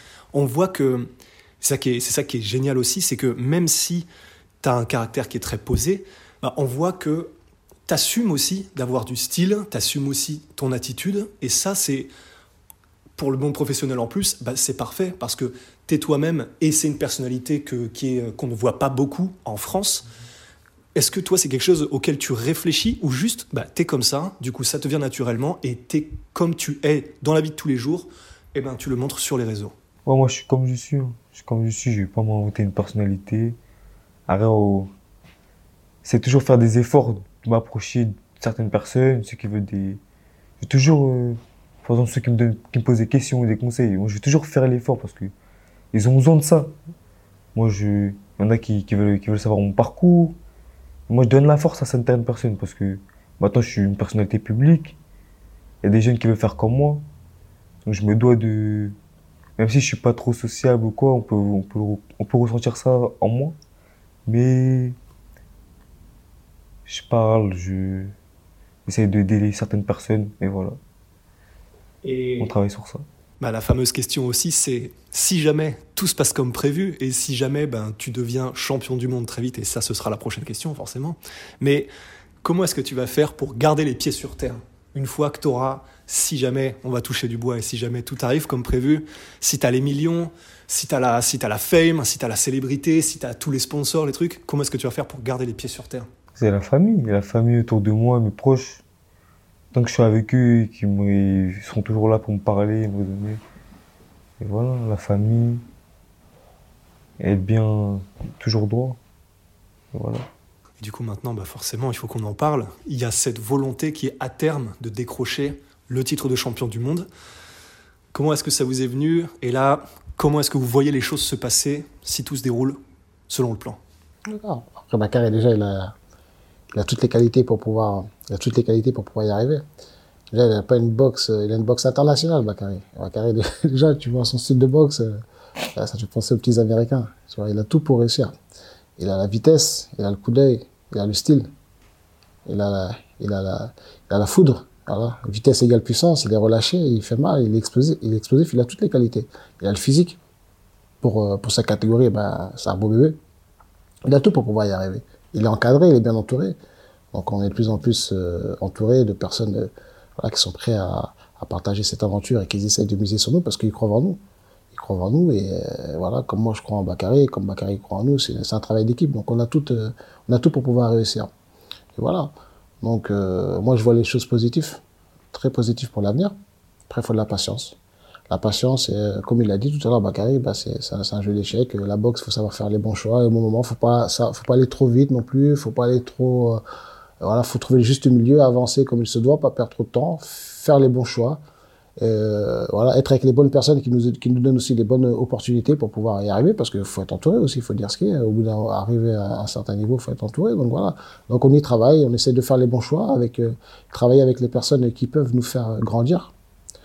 On voit que c'est ça qui est, génial aussi, c'est que même si tu as un caractère qui est très posé, bah, on voit que tu assumes aussi d'avoir du style, tu assumes aussi ton attitude, et ça c'est pour le monde professionnel en plus, bah, c'est parfait parce que tu es toi-même et c'est une personnalité qu'on ne voit pas beaucoup en France. Est-ce que toi, c'est quelque chose auquel tu réfléchis ou juste, bah, t'es comme ça, du coup, ça te vient naturellement et t'es comme tu es dans la vie de tous les jours, et ben, tu le montres sur les réseaux? Ouais, moi, je suis comme je suis. hein. Je suis comme je suis. Je vais pas m'inventer une personnalité. Après, oh, c'est toujours faire des efforts de m'approcher de certaines personnes, ceux qui veulent des. Je vais toujours. euh, par exemple, ceux qui me, posent des questions ou des conseils. Je vais toujours faire l'effort parce que ils ont besoin de ça. Moi, je. Il y en a qui veulent savoir mon parcours. Moi, je donne la force à certaines personnes parce que maintenant, je suis une personnalité publique. Il y a des jeunes qui veulent faire comme moi. Donc, je me dois de. Même si je suis pas trop sociable ou quoi, on peut, on peut, on peut ressentir ça en moi. Mais. Je parle, je. J'essaie d'aider certaines personnes, et voilà. Et On travaille sur ça. bah, la fameuse question aussi, c'est si jamais tout se passe comme prévu et si jamais ben, tu deviens champion du monde très vite, et ça ce sera la prochaine question forcément, mais comment est-ce que tu vas faire pour garder les pieds sur terre une fois que tu auras, si jamais on va toucher du bois et si jamais tout arrive comme prévu, si tu as les millions, si tu as, la, si as la fame, si tu as la célébrité, si tu as tous les sponsors, les trucs, comment est-ce que tu vas faire pour garder les pieds sur terre? C'est la famille, la famille autour de moi, mes proches. Tant que je suis avec eux, ils sont toujours là pour me parler, me donner. Et voilà, la famille. Être bien, toujours droit. Voilà. Du coup, maintenant, bah forcément, il faut qu'on en parle. Il y a cette volonté qui est à terme de décrocher le titre de champion du monde. Comment est-ce que ça vous est venu? Et là, comment est-ce que vous voyez les choses se passer si tout se déroule selon le plan? D'accord. Après, Bakary, déjà, il a, il a toutes les qualités pour pouvoir, il a toutes les qualités pour pouvoir y arriver. Déjà, il n'a pas une boxe, il a une boxe internationale, Bakary. Bakary, déjà, tu vois son style de boxe, ça fait penser aux petits Américains. Il a tout pour réussir. Il a la vitesse, il a le coup d'œil, il a le style, il a la, il a la, il a la foudre. Vitesse égale puissance, il est relâché, il fait mal, il est explosif, il est il a toutes les qualités. Il a le physique. Pour, euh, pour sa catégorie, ben, c'est un beau bébé. Il a tout pour pouvoir y arriver. Il est encadré, il est bien entouré. Donc on est de plus en plus euh, entouré de personnes euh, qui sont prêts à, à, partager cette aventure et qui essaient de miser sur nous parce qu'ils croient en nous. Croient en nous et euh, voilà, comme moi je crois en Bakary, comme Bakary croit en nous, c'est un travail d'équipe. Donc on a tout, on a tout pour pouvoir réussir. Et voilà. Donc moi je vois les choses positives, très positives pour l'avenir. Après il faut de la patience. La patience, comme il l'a dit tout à l'heure, Bakary, bah, c'est un, jeu d'échecs. La boxe, faut savoir faire les bons choix. Et au bon moment, faut pas, ça, faut pas aller trop vite non plus. Faut pas aller trop. Euh, voilà, faut trouver le juste milieu, avancer comme il se doit, pas perdre trop de temps, faire les bons choix. Euh, voilà, être avec les bonnes personnes qui nous, qui nous donnent aussi les bonnes opportunités pour pouvoir y arriver, parce qu'il faut être entouré aussi, il faut dire ce qui est. Au bout d'arriver à un certain niveau, il faut être entouré. Donc voilà. Donc on y travaille, on essaie de faire les bons choix, avec euh, travailler avec les personnes qui peuvent nous faire grandir